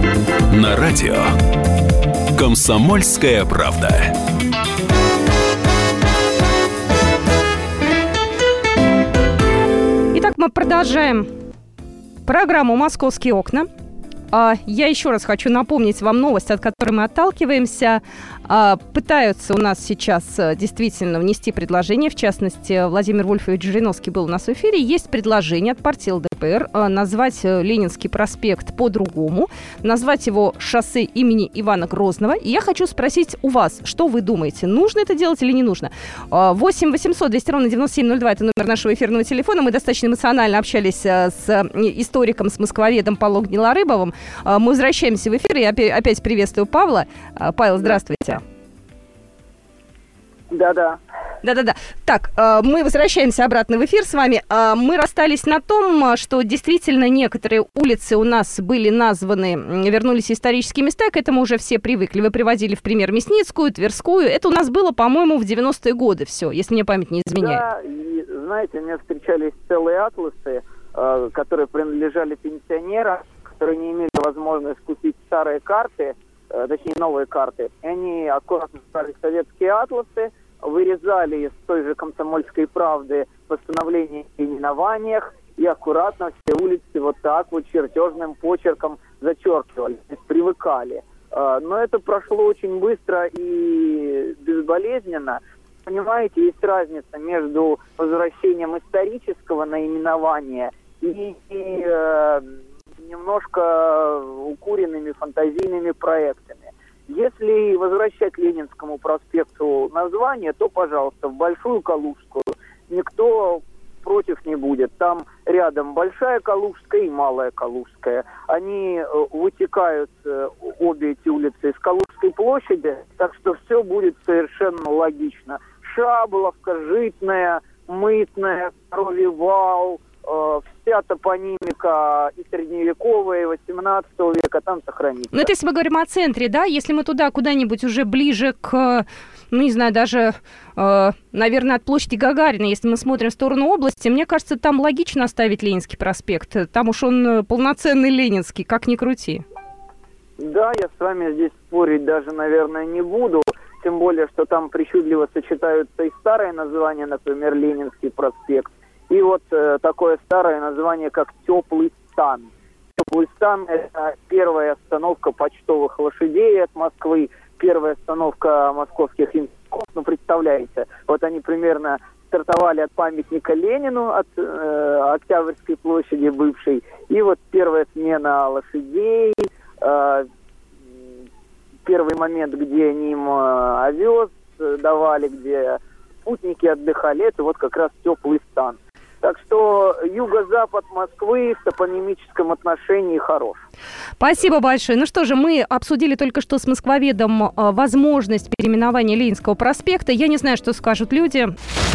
На радио «Комсомольская правда». Итак, мы продолжаем программу «Московские окна». А, я еще раз хочу напомнить вам новость, от которой мы отталкиваемся. А, пытаются у нас сейчас э, действительно внести предложение, в частности, Владимир Вольфович Жириновский был у нас в эфире. Есть предложение от партии ЛДПР э, назвать э, Ленинский проспект по-другому, назвать его шоссе имени Ивана Грозного. И я хочу спросить у вас, что вы думаете, нужно это делать или не нужно? 8 800 200 ровно 9702 – это номер нашего эфирного телефона. Мы достаточно эмоционально общались с историком, с москвоведом Павлом Гнилорыбовым. Мы возвращаемся в эфир. Я опять приветствую Павла. Павел, здравствуйте. Да-да. Да-да-да. Так, э, мы возвращаемся обратно в эфир с вами. Мы расстались на том, что действительно некоторые улицы у нас были названы, вернулись исторические места, к этому уже все привыкли. Вы приводили в пример Мясницкую, Тверскую. Это у нас было, по-моему, в 90-е годы все, если мне память не изменяет. Да, и знаете, мне встречались целые атласы, которые принадлежали пенсионерам, которые не имели возможности купить старые карты, точнее новые карты. Они аккуратно стали советские атласы, вырезали из той же комсомольской правды постановление о именованиях и аккуратно все улицы вот так вот чертежным почерком зачеркивали, привыкали. А, но это прошло очень быстро и безболезненно. Понимаете, есть разница между возвращением исторического наименования и, и э, немножко укуренными фантазийными проектами. Если возвращать Ленинскому проспекту название, то, пожалуйста, в Большую Калужскую. Никто против не будет. Там рядом Большая Калужская и Малая Калужская. Они э, вытекают, э, обе эти улицы, из Калужской площади, так что все будет совершенно логично. Шаболовка, Житная, Мытная, Коровий вся топонимика и средневековая, и 18 века там сохранится. Ну, это если мы говорим о центре, да? Если мы туда куда-нибудь уже ближе к, ну, не знаю, даже, э, наверное, от площади Гагарина, если мы смотрим в сторону области, мне кажется, там логично оставить Ленинский проспект. Там уж он э, полноценный ленинский, как ни крути. Да, я с вами здесь спорить даже, наверное, не буду. Тем более, что там причудливо сочетаются и старые названия, например, Ленинский проспект, и вот э, такое старое название, как «Теплый стан». Теплый стан – это первая остановка почтовых лошадей от Москвы, первая остановка московских институтов. Ну, представляете, вот они примерно стартовали от памятника Ленину, от э, Октябрьской площади бывшей. И вот первая смена лошадей, э, первый момент, где им э, овес давали, где путники отдыхали, это вот как раз теплый стан. Так что юго-запад Москвы в топонимическом отношении хорош. Спасибо большое. Ну что же, мы обсудили только что с москвоведом э, возможность переименования Ленинского проспекта. Я не знаю, что скажут люди.